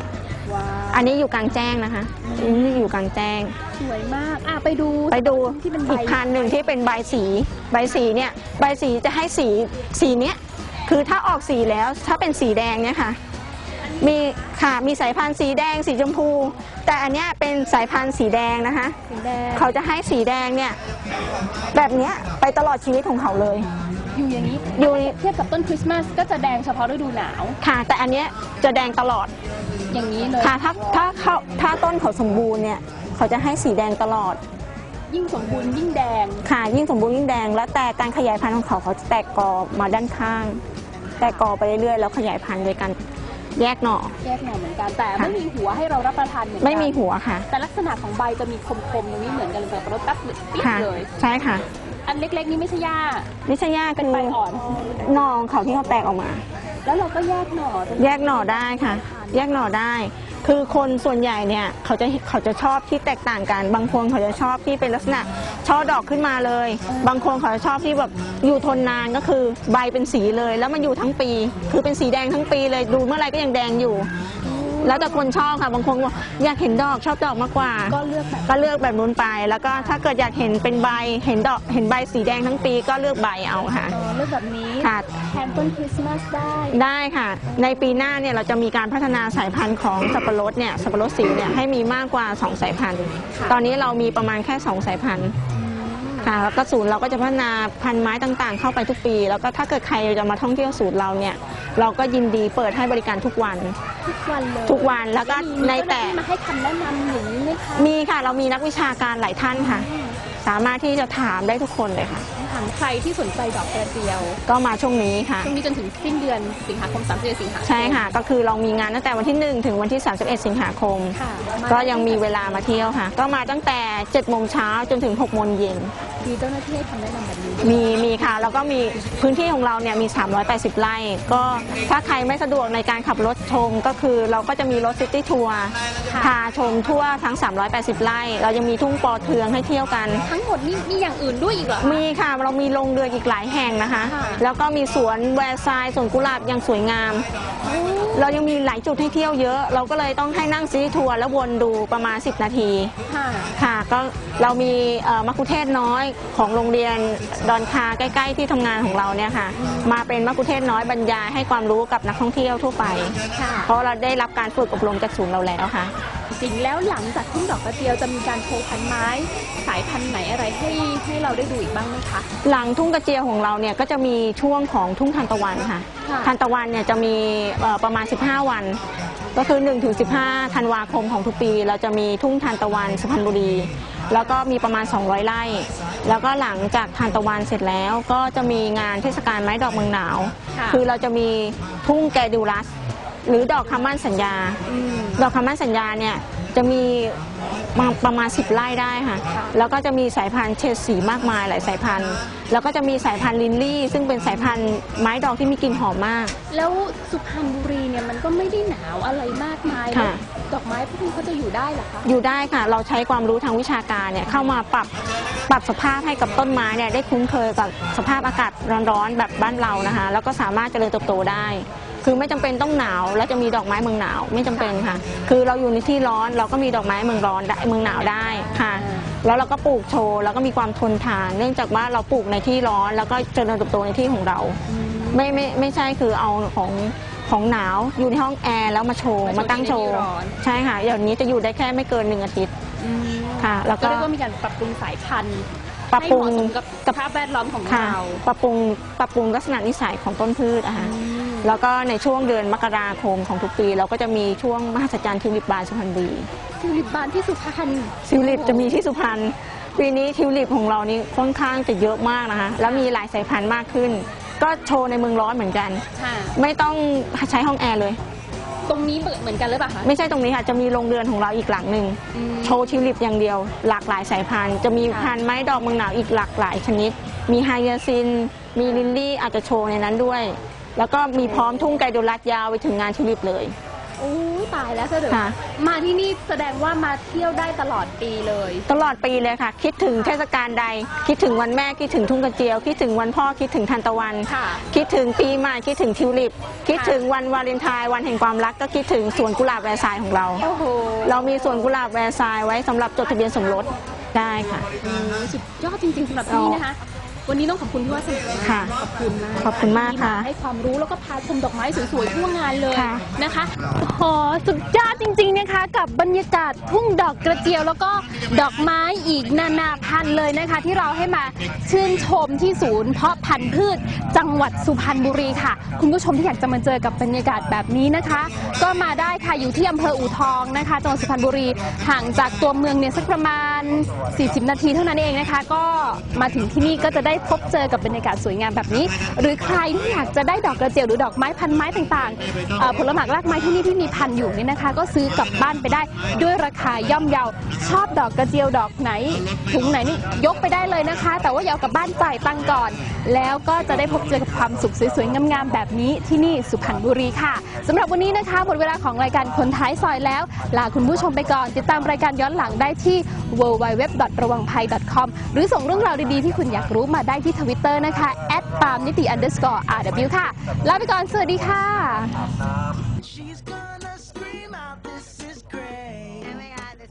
ว้าวอันนี้อยู่กลางแจ้งนะคะอันนี้อยู่กลางแจ้ง สวยมากอะไปดูไปดูที่เป็นใบอีกพันธุ์หนึ่งที่เป็นใบสี ใบสีเนี่ยใบสีจะให้สีสีเนี้ยคือถ้าออกสีแล้วถ้าเป็นสีแดงเนี่ยค่ะ มีค่ะมีสายพันธุ์สีแดงสีชมพู แต่อันเนี้ยเป็นสายพันธุ์สีแดงนะคะ สีแดงเขาจะให้สีแดงเนี่ยแบบเนี้ยไปตลอดชีวิตของเขาเลย อยู่อย่างนี้อยู่ เทียบกับต้นคริสต์มาสก็จะแดงเฉพาะฤดูหนาว ค่ะ แต่อันเนี้ยจะแดงตลอดอย่างนี้เลย ค่ะถ้าถ้าเขาถ้าต้นเขาสมบูรณ์เนี่ยเขาจะให้สีแดงตลอดยิ่งสมบูรณ์ยิ่งแดง ค่ะ ยิ่งสมบูรณ์ยิ่งแดง แล้วแต่การขยายพันธุ์ของเขาเขาจะแตกกอมาด้านข้าง แตกกอไปเรื่อยๆแล้วขยายพันธุ์โดยการ แยกหน่อ แยกหน่อเหมือนกันแต่ค่ะไม่มีหัวให้เรารับประทานเหมือนกันไม่มีหัวค่ะ แต่ลักษณะของใบจะมีคมๆตรงนี้เหมือนกันเลยแบบรถแป๊บปิ๊บค่ะ เลย ใช่ค่ะอันเล็กๆนี่ไม่ใช่หญ้านิชยาเป็นคือใบอ่อน หนอของเขาที่เขาแตกออกมา แล้วเราก็แยกหน่อจนแยกหน่อได้ค่ะ แยกหน่อได้ คือคนส่วนใหญ่เนี่ยเขาจะเขาจะชอบที่แตกต่างกัน บางคนเขาจะชอบที่เป็นลักษณะช่อดอกขึ้นมาเลย บางคนเขาจะชอบที่แบบอยู่ทนนานก็คือใบเป็นสีเลย แล้วมันอยู่ทั้งปี คือเป็นสีแดงทั้งปีเลยดูเมื่อไหรก็ยังแดงอยู่ แล้วแต่คนชอบค่ะบางคนบอกอยากเห็นดอกชอบดอกมากกว่า ก็เลือกแบบก็เลือกแบบนู้นไป แล้วก็ถ้าเกิดอยากเห็นเป็นใบเห็นดอกเห็นใบสีแดงทั้งปีก็เลือกใบเอาค่ะอ๋อเลือกแบบนี้ค่ะ แทนต้นคริสต์มาสได้ ได้ค่ะ ในปีหน้าเนี่ยเราจะมีการพัฒนาสายพันธุ์ของสับปะรดเนี่ยสับปะรดสีเนี่ยให้มีมากกว่า 2 สายพันธุ์ค่ะตอนนี้เรามีประมาณแค่ 2 สายพันธุ์ ค่ะแล้วก็ศูนย์เราก็จะพัฒนาพันธุ์ไม้ต่างๆ เข้าไปทุกปี แล้วก็ถ้าเกิดใครจะมาท่องเที่ยวศูนย์เราเนี่ย เราก็ยินดีเปิดให้บริการทุกวัน ทุกวันเลยทุกวันแล้วก็มีในแต่เจ้าหาที่มาให้คำแนะนำอย่างนี้ไหมคะ มีค่ะเรามีนักวิชาการหลายท่านค่ะ สามารถที่จะถามได้ทุกคนเลยค่ะ ถามใครที่สนใจดอกกระเจียวก็มาช่วงนี้ค่ะ ช่วงนี้จนถึงสิ้นเดือนสิงหาคม31สิงหาคม ใช่ค่ะ ก็คือเรามีงานตั้งแต่วันที่ 1 ถึงวันที่ 31 สิงหาคม ค่ะก็ยังมีเวลามาเที่ยวค่ะ ก็มาตั้งแต่7โมงเช้าจนถึง6โมงเย็น มีเจ้าหน้าที่ให้คำแนะนำแบบนี้ด้วยมีมีค่ะ แล้วก็มีพื้นที่ของเราเนี่ยมี 380 ไร่ ก็ถ้าใครไม่สะดวกในการขับรถชมก็คือเราก็จะมีรถซิตี้ทัวร์พาชมทั่วทั้ง 380 ไร่ เรายังมีทุ่งปอเทืองให้เที่ยวกัน ทั้งหมดนี่มีอย่างอื่นด้วยอีกเหรอมีค่ะเรามีโรงเรืออีกหลายแห่งนะคะค่ะแล้วก็มีสวนแวร์ซายสวนกุหลาบยังสวยงาม เรายังมีหลายจุดให้เที่ยวเยอะ เราก็เลยต้องให้นั่งซิตี้ทัวร์แล้ววนดูประมาณ 10 นาทีค่ะค่ะก็เรามีเอ่อมัคคุเทศก์น้อยของโรงเรียนดอนคาใกล้ ๆ ที่ทำงานของเราเนี่ยค่ะ มาเป็นมัคคุเทศก์น้อยบรรยายให้ความรู้กับนักท่องเที่ยวทั่วไป ค่ะ เพราะเราได้รับการฝึกอบรมจากศูนย์เราแล้วค่ะ จริงแล้วหลังจากทุ่งดอกกระเจียวจะมีการโชว์พันไม้ สายพันธุ์ไหนอะไรให้ให้เราได้ดูอีกบ้างไหมคะ หลังทุ่งกระเจียวของเราเนี่ยก็จะมีช่วงของทุ่งทานตะวันค่ะ ค่ะทานตะวันเนี่ยจะมีเอ่อประมาณ 15 วัน ก็คือ1ถึง15ธันวาคมของทุกปี เราจะมีทุ่งทานตะวันสุพรรณบุรี แล้วก็มีประมาณ 200 ไร่ แล้วก็หลังจากทานตะวันเสร็จแล้วก็จะมีงานเทศกาลไม้ดอกเมืองหนาวค่ะคือเราจะมีทุ่งแกดูรัส หรือดอกคำมั่นสัญญาอืมดอกคำมั่นสัญญาเนี่ยจะมีมาประมาณ 10ไร่ได้ค่ะค่ะแล้วก็จะมีสายพันธุ์เฉดสีมากมายหลายสายพันธุ์ แล้วก็จะมีสายพันธุ์ลินลี่ ซึ่งเป็นสายพันธุ์ไม้ดอกที่มีกลิ่นหอมมาก แล้วสุพรรณบุรีเนี่ยมันก็ไม่ได้หนาวอะไรมากมายค่ะ ดอกไม้พวกนี้เขาจะอยู่ได้เหรอคะอยู่ได้ค่ะ เราใช้ความรู้ทางวิชาการเนี่ยเข้ามาปรับปรับสภาพให้กับต้นไม้เนี่ยได้คุ้นเคยกับสภาพอากาศร้อนๆแบบบ้านเรานะคะ แล้วก็สามารถเจริญเติบโตได้ คือไม่จำเป็นต้องหนาว แล้วจะมีดอกไม้เมืองหนาวไม่จำเป็นค่ะ คือเราอยู่ในที่ร้อนเราก็มีดอกไม้เมืองร้อนได้เมืองหนาวได้ค่ะ แล้วเราก็ปลูกโชว์แล้วก็มีความทนทาน เนื่องจากว่าเราปลูกในที่ร้อน แล้วก็เจริญเติบโตในที่ของเรา ไม่ไม่ไม่ใช่คือเอาของของหนาวอยู่ในห้องแอร์แล้วมาโชว์มาตั้งโชว์ใช่ค่ะอย่างนี้จะอยู่ได้แค่ไม่เกินหนึ่งอาทิตย์อืมค่ะ แล้วก็ก็เรียกว่ามีการปรับปรุงสายพันธุ์ปรับปรุงให้เหมาะสมกับสภาพแวดล้อมของค่ะเราปรับปรุงปรับปรุงลักษณะนิสัยของต้นพืชอะค่ะอืม แล้วก็ในช่วงเดือนมกราคมของทุกปี เราก็จะมีช่วงมหัศจรรย์ทิวลิปบานสุพรรณบุรีทิวลิปบานที่สุพรรณทิวลิปจะมีที่สุพรรณปีนี้ทิวลิปของเรานี่ค่อนข้างจะเยอะมากนะคะ แล้วมีหลายสายพันธุ์มากขึ้น ก็โชว์ในเมืองร้อนเหมือนกันค่ะไม่ต้องใช้ห้องแอร์เลย ตรงนี้เหมือนกันหรือเปล่าคะไม่ใช่ตรงนี้ค่ะจะมีโรงเรือนของเราอีกหลังหนึ่งอืมโชว์ทิวลิปอย่างเดียว หลากหลายสายพันธุ์จะมีค่ะพันธุ์ไม้ดอกเมืองหนาวอีกหลากหลายชนิด มีไฮยาซิน มีลิลลี่อาจจะโชว์ในนั้นด้วย แล้วก็มีพร้อมทุ่งไกโดรัสยาวไปถึงงานทิวลิปเลย โอ้ยตายแล้วเสด็จค่ะ มาที่นี่แสดงว่ามาเที่ยวได้ตลอดปีเลย ตลอดปีเลยค่ะ คิดถึงเทศกาลใด คิดถึงวันแม่คิดถึงทุ่งกระเจียว คิดถึงวันพ่อคิดถึงทันตะวัน ค่ะ คิดถึงปีใหม่คิดถึงทิวลิป คิดถึงวันวาเลนไทน์วันแห่งความรักก็คิดถึงสวนกุหลาบแวร์ซายน์ของเรา โอ้โหเรามีสวนกุหลาบแวร์ซายน์ไว้สำหรับจดทะเบียนสมรสได้ค่ะอืมสุดยอดจริงๆสำหรับที่นี่นะคะ วันนี้ต้องขอบคุณพี่วาสนาค่ะ ขอบคุณมากขอบคุณมากค่ะที่ให้ความรู้แล้วก็พาชมดอกไม้สวยๆทั่วงานเลยค่ะนะคะโอ้โหสุดยอดจริงๆนะคะ กับบรรยากาศทุ่งดอกกระเจียว แล้วก็ดอกไม้อีกนานาพันธุ์เลยนะคะ ที่เราให้มาชื่นชมที่ศูนย์เพาะพันธุ์พืชจังหวัดสุพรรณบุรีค่ะ คุณผู้ชมที่อยากจะมาเจอกับบรรยากาศแบบนี้นะคะ ก็มาได้ค่ะอยู่ที่อำเภออู่ทองนะคะจังหวัดสุพรรณบุรีห่างจากตัวเมืองเนี่ยสักประมาณ 40 นาทีเท่านั้นเองนะคะ ก็มาถึงที่นี่ก็จะได้พบเจอกับบรรยากาศสวยงามแบบนี้ หรือใครที่อยากจะได้ดอกกระเจียวหรือดอกไม้พันไม้ต่างๆเอ่อผลหมากรากไม้ที่นี่ที่มีพันธุ์อยู่เนี่ยนะคะ ก็ซื้อกลับบ้านไปได้ด้วยราคาย่อมเยาชอบดอกกระเจียวดอกไหนถุงไหนนี่ยกไปได้เลยนะคะ แต่ว่าอย่าเอากลับบ้านจ่ายตังค์ก่อน แล้วก็จะได้พบเจอกับความสุขสวยๆงามๆแบบนี้ที่นี่สุพรรณบุรีค่ะสำหรับวันนี้นะคะหมดเวลาของรายการคนท้ายซอยแล้ว ลาคุณผู้ชมไปก่อน ติดตามรายการย้อนหลังได้ที่ w w w ระวังภัย .com หรือส่งเรื่องราวดีๆที่คุณอยากรู้มาได้ที่ทวิตเตอร์นะคะตามนิติ underscore rw ค่ะลาไปก่อน สวัสดีค่ะ She's gone.